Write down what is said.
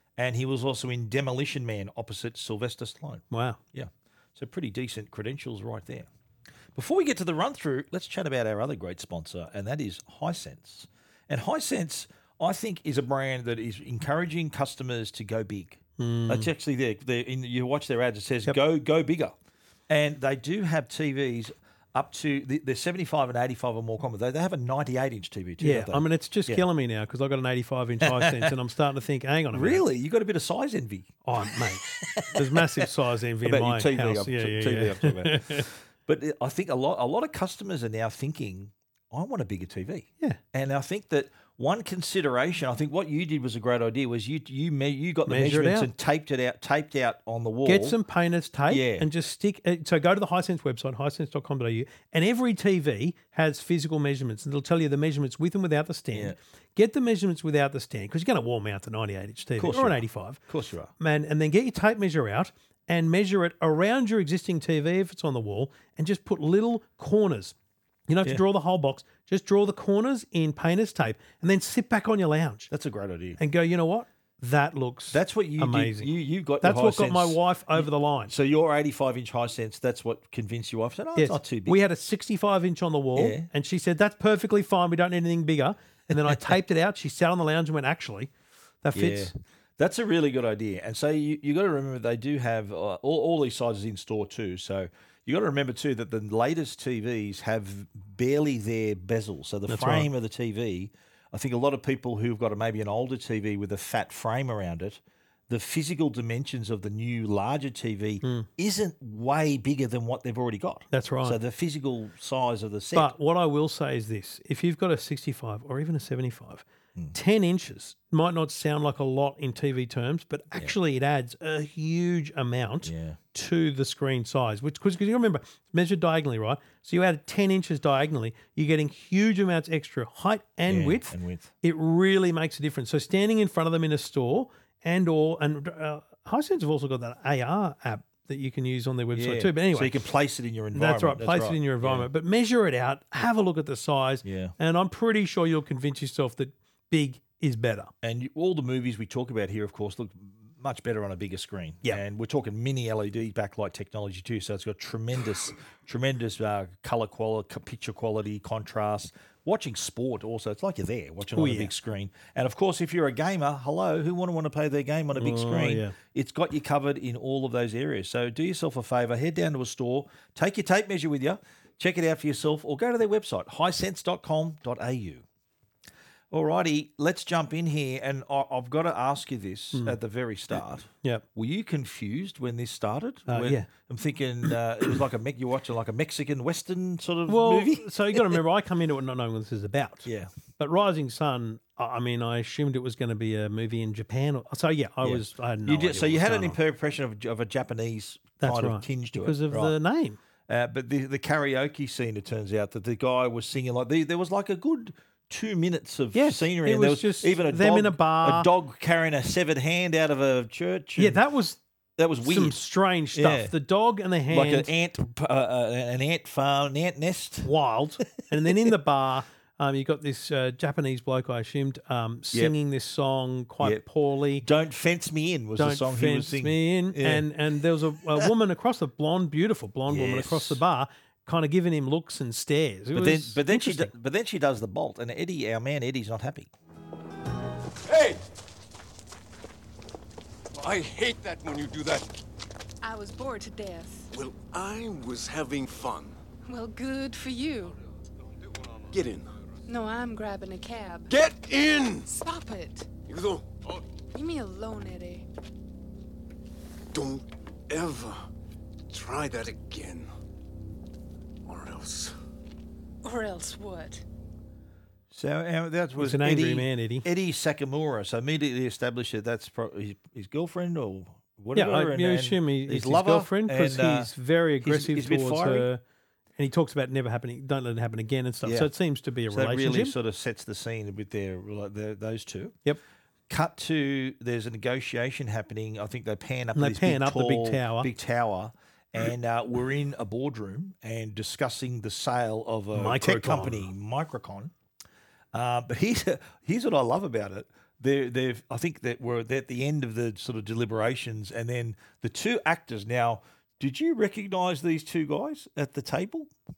And he was also in Demolition Man opposite Sylvester Stallone. Wow. Yeah. So pretty decent credentials right there. Before we get to the run through, let's chat about our other great sponsor, and that is Hisense. And Hisense, I think, is a brand that is encouraging customers to go big. That's actually there. In, you watch their ads; it says "Go, go bigger," and they do have TVs up to the, they're 75 and 85 are more common. They, they have a 98 inch TV too. Yeah, don't they? I mean, it's just Yeah. killing me now because I've got an 85 inch sense and I'm starting to think, hang on a minute. Really, you got a bit of size envy Oh, mate. There's massive size envy in my about your TV. house. I'm, yeah, yeah, TV yeah. I'm talking about. But it- I think a lot a lot of customers are now thinking, I want a bigger TV. Yeah. And I think that one consideration, I think what you did was a great idea, was you you me, you got the Measure it measurements out. and taped it out taped out on the wall. Get some painters tape Yeah. and just stick it. So go to the Hisense website, hisense.com.au, and every TV has physical measurements. And it'll tell you the measurements with and without the stand. Yeah. Get the measurements without the stand because you're going to warm out the 98 inch TV course or you an are. 85. Of course you are. Man, and then get your tape measure out and measure it around your existing TV if it's on the wall and just put little corners. You don't have to draw the whole box, just draw the corners in painter's tape and then sit back on your lounge That's a great idea. and go, you know what? That looks That's what you amazing. did. You you got your That's what got my Hisense. wife over the line. So your 85 inch high sense, that's what convinced your wife. I said, oh, it's not too big. We had a 65 inch on the wall, Yeah. and she said, That's perfectly fine. We don't need anything bigger. And then I taped it out. She sat on the lounge and went, Actually, that fits. Yeah. That's a really good idea. And so you you got to remember they do have uh, all, all these sizes in store too. So you got to remember too that the latest TVs have barely their bezel. So the frame of the TV, I think a lot of people who've got a, maybe an older TV with a fat frame around it, the physical dimensions of the new larger TV isn't way bigger than what they've already got. Hmm. That's right. So the physical size of the set. But what I will say is this if you've got a 65 or even a 75, Hmm. 10 inches might not sound like a lot in TV terms, but actually it adds a huge amount to the screen size, which, because you remember, it's measured diagonally, right? So you add 10 inches diagonally, you're getting huge amounts extra height and Yeah, width. and width. It really makes a difference. So standing in front of them in a store and or, and uh, Hisense have also got that AR app that you can use on their website Yeah. too. But anyway, so you can place it in your environment. that's right. Place it in your Yeah. environment, but measure it out. Have a look at the size. Yeah. And I'm pretty sure you'll convince yourself that big is better. and you- all the movies we talk about here, of course, look much better on a bigger screen. Yeah. and we're talking mini LED backlight technology too, so it's got tremendous, tremendous uh, color quality, picture quality, contrast. Watching sport also, it's like you're there watching on Oh, yeah. a big screen. And of course, if you're a gamer, hello, who want to want to play their game on a big screen? Oh, yeah. It's got you covered in all of those areas. So do yourself a favor, head down to a store, take your tape measure with you, check it out for yourself, or go to their website, highsense.com.au. Alrighty, let's jump in here, and I, I've got to ask you this Hmm. at the very start. Yep. Were you confused when this started? Uh, When- yeah. I'm thinking uh, it was like a Mec- you're watching like a Mexican Western sort of Well, movie. so you got to remember, I come into it not knowing what this is about. Yeah. But Rising Sun, I I mean, I assumed it was going to be a movie in Japan. Or, so yeah, I was. I had no you did, idea so what you was had an going on. impression of, of a Japanese That's kind right. of tinge to because it of Right. the name. Uh, but the, the karaoke scene, it turns out that the guy was singing like the, there was like a good two minutes of Yes, scenery, it and there was was just even a them dog, in a bar. a dog carrying a severed hand out of a church. Yeah, and that was that was weird. some strange stuff. Yeah. The dog and the hand, like an ant, uh, uh, an ant farm, an ant nest. wild. and then in the bar, um, you got this uh, Japanese bloke, I assumed, um, singing this song quite Yep. poorly. Don't fence me in was Don't the song fence he was singing. me in. Yeah. And and there was a, a woman across the blonde, beautiful blonde woman across the Yes. bar, kind of giving him looks and stares. It but then, was but then she, do, interesting. but then she does the bolt, and Eddie, our man Eddie's not happy. Hey! I hate that when you do that. I was bored to death. Well, I was having fun. Well, good for you. Get in. No, I'm grabbing a cab. Get in! Stop it. You don't, Leave me alone, Eddie. don't ever try that again. Or else. Or else what? So uh, that was an angry man, Eddie. Eddie Sakamura. So immediately established that that's pro- his, his girlfriend or yeah, whatever. I, and- you and assume he, he's his lover, girlfriend because and, uh, he's very he's- aggressive he's a bit towards fiery. her, and he talks about never happening, don't let it happen again, and stuff. Yeah. So it seems to be a So that relationship. really sort of sets the scene with their, rela- their those two. yep. cut to there's a negotiation happening. I think they pan up. And they this pan big up the big tall- tower. Big tower. And uh, we're in a boardroom and discussing the sale of a Microcon. tech company, Microcon. Uh, but here's here's what I love about it. They're, they've I think that we're at the end of the sort of deliberations, and then the two actors now. Did you recognise these two guys at the table?